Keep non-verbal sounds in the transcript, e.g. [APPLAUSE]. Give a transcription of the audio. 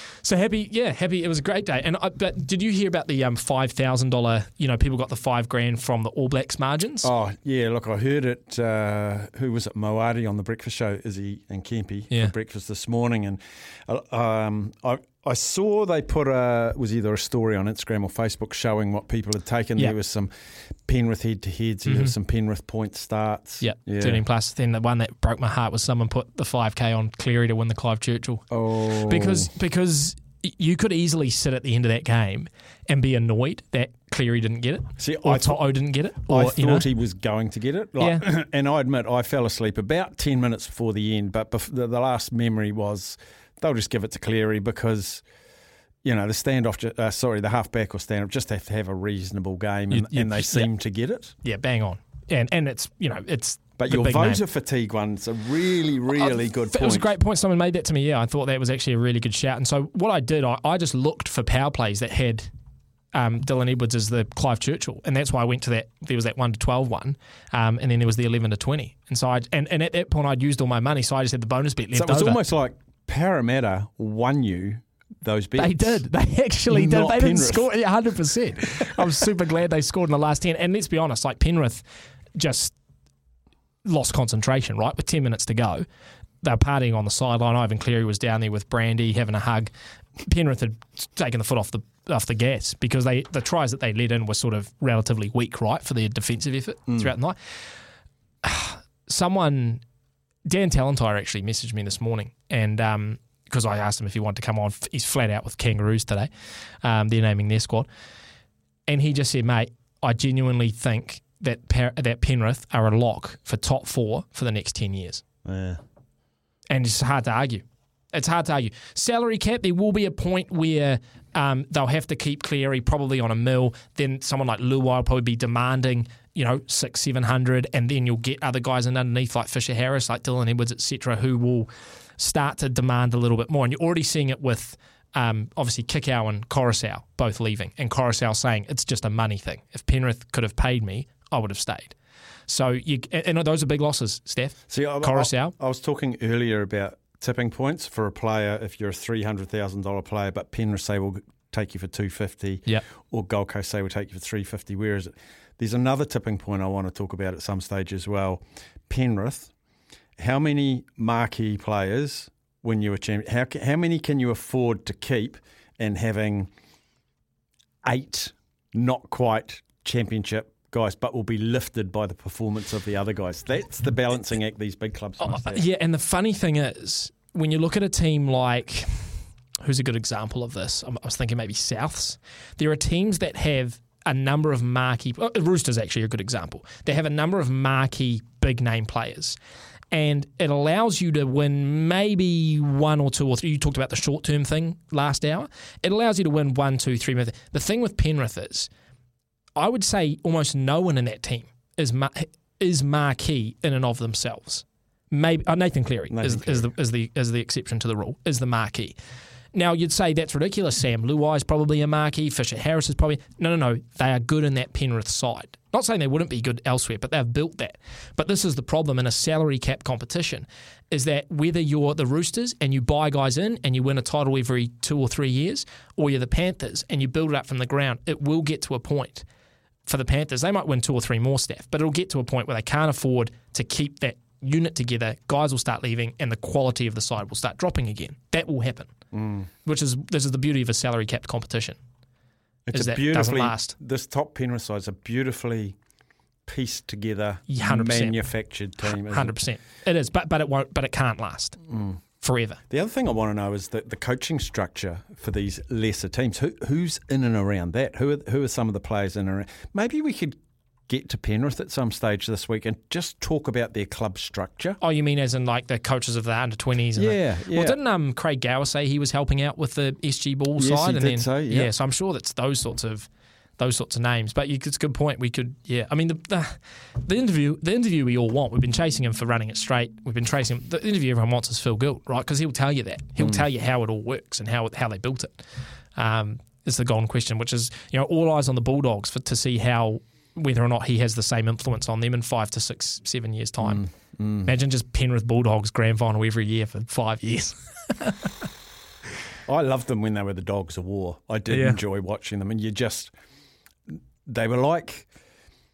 So happy, yeah, happy. It was a great day. And I, but did you hear about the um, five thousand dollar? You know, people got the five grand from the All Blacks margins. Oh yeah, look, I heard it. Uh, who was it? Moati on the breakfast show, Izzy and Kempy Yeah. for breakfast this morning, and uh, um, I I saw they put a was either a story on Instagram or Facebook showing what people had taken. Yeah. There was some Penrith head to heads. There was mm-hmm. some Penrith point starts. Yeah, yeah. thirteen plus. Then the one that broke my heart was someone put the five k on Cleary to win the Clive Churchill Oh, because because you could easily sit at the end of that game and be annoyed that Cleary didn't get it See, or I thought- To'o didn't get it. I Or, thought you know, he was going to get it. Like, [CLEARS THROAT] and I admit I fell asleep about 10 minutes before the end, but bef- the, the last memory was they'll just give it to Cleary because, you know, the standoff, uh, sorry, the halfback or standoff just have to have a reasonable game and, You- you- and they yeah. seem to get it. yeah, bang on. And and it's you know it's But your big name. voter fatigue one's a really, really good It point. was a great point. Someone made that to me. Yeah, I thought that was actually a really good shout. And so what I did, I, I just looked for power plays that had um, Dylan Edwards as the Clive Churchill, and that's why I went to that. There was that one to 12 one, um, and then there was the eleven to twenty. And so I and, and at that point I'd used all my money, so I just had the bonus bet left So it was over. almost like Parramatta won you those bets. They did. They actually did. Not They didn't score. Yeah, hundred percent. I'm super glad they scored in the last ten. And let's be honest, like Penrith just lost concentration. Right, with ten minutes to go, they were partying on the sideline. Ivan Cleary was down there with Brandy having a hug. Penrith had taken the foot off the off the gas because they the tries that they let in were sort of relatively weak, right, for their defensive effort mm. throughout the night. [SIGHS] Someone Dan Talentire actually messaged me this morning, and because I asked him if he wanted to come on, he's flat out with Kangaroos today. Um, they're naming their squad, and he just said, "Mate, I genuinely think that Par- that Penrith are a lock for top four for the next ten years." Yeah. and it's hard to argue. It's hard to argue. Salary cap, there will be a point where um, they'll have to keep Cleary probably on a mill. Then someone like Luai will probably be demanding, you know, six, seven hundred, and then you'll get other guys in underneath like Fisher Harris, like Dylan Edwards, etc., who will start to demand a little bit more. And you're already seeing it with um, obviously Kikau and Koroisau both leaving, and Koroisau saying it's just a money thing. If Penrith could have paid me, I would have stayed. So you and those are big losses, Steph. See, I, Koroisau. I, I was talking earlier about tipping points for a player if you're a three hundred thousand dollar player, but Penrith say will take you for two fifty, Yep. or Gold Coast say will take you for three fifty. Whereas there's another tipping point I want to talk about at some stage as well. Penrith, how many marquee players when you champion? How how many can you afford to keep and having eight not quite championship guys, but will be lifted by the performance of the other guys. That's the balancing act these big clubs must have. Yeah, and the funny thing is, when you look at a team like, who's a good example of this? I was thinking maybe Souths. There are teams that have a number of marquee. oh, Roosters actually a good example. They have a number of marquee big name players. And it allows you to win maybe one or two or three. You talked about the short term thing last hour. It allows you to win one, two, three. The thing with Penrith is, I would say almost no one in that team is mar- is marquee in and of themselves. Maybe uh, Nathan Cleary, is, Nathan is the is the is the exception to the rule. Is the marquee. Now you'd say that's ridiculous. Sam Luai is probably a marquee. Fisher Harris is probably no, no, no. They are good in that Penrith side. Not saying they wouldn't be good elsewhere, but they've built that. But this is the problem in a salary cap competition: is that whether you're the Roosters and you buy guys in and you win a title every two or three years, or you're the Panthers and you build it up from the ground, it will get to a point for the Panthers. They might win two or three more staff, but it'll get to a point where they can't afford to keep that unit together. Guys will start leaving, and the quality of the side will start dropping again. That will happen. Mm. Which is this is the beauty of a salary capped competition. It's is a beautifully last. this top Penrith side is a beautifully pieced together, 100%. manufactured team. Hundred percent, it is, but but it won't, but it can't last mm. forever. The other thing I want to know is the, the coaching structure for these lesser teams. Who, who's in and around that? Who are, who are some of the players in and around? Maybe we could get to Penrith at some stage this week and just talk about their club structure. Oh, you mean as in like the coaches of the under twenties? Yeah, yeah. Well, didn't um Craig Gower say he was helping out with the SG Ball Yes, side? he and did then say, yeah. so I'm sure that's those sorts of those sorts of names. But you, it's a good point. We could, yeah. I mean, the, the the interview the interview we all want. We've been chasing him for running it straight. We've been chasing him. The interview everyone wants is Phil Gould, right? Because he'll tell you that. He'll Mm. tell you how it all works and how how they built it. Um, is the golden question, which is you know all eyes on the Bulldogs for to see how whether or not he has the same influence on them in five to six, seven years' time. Mm, Imagine just Penrith Bulldogs grand final every year for five years. [LAUGHS] I loved them when they were the dogs of war. I did Yeah. enjoy watching them, and you just they were like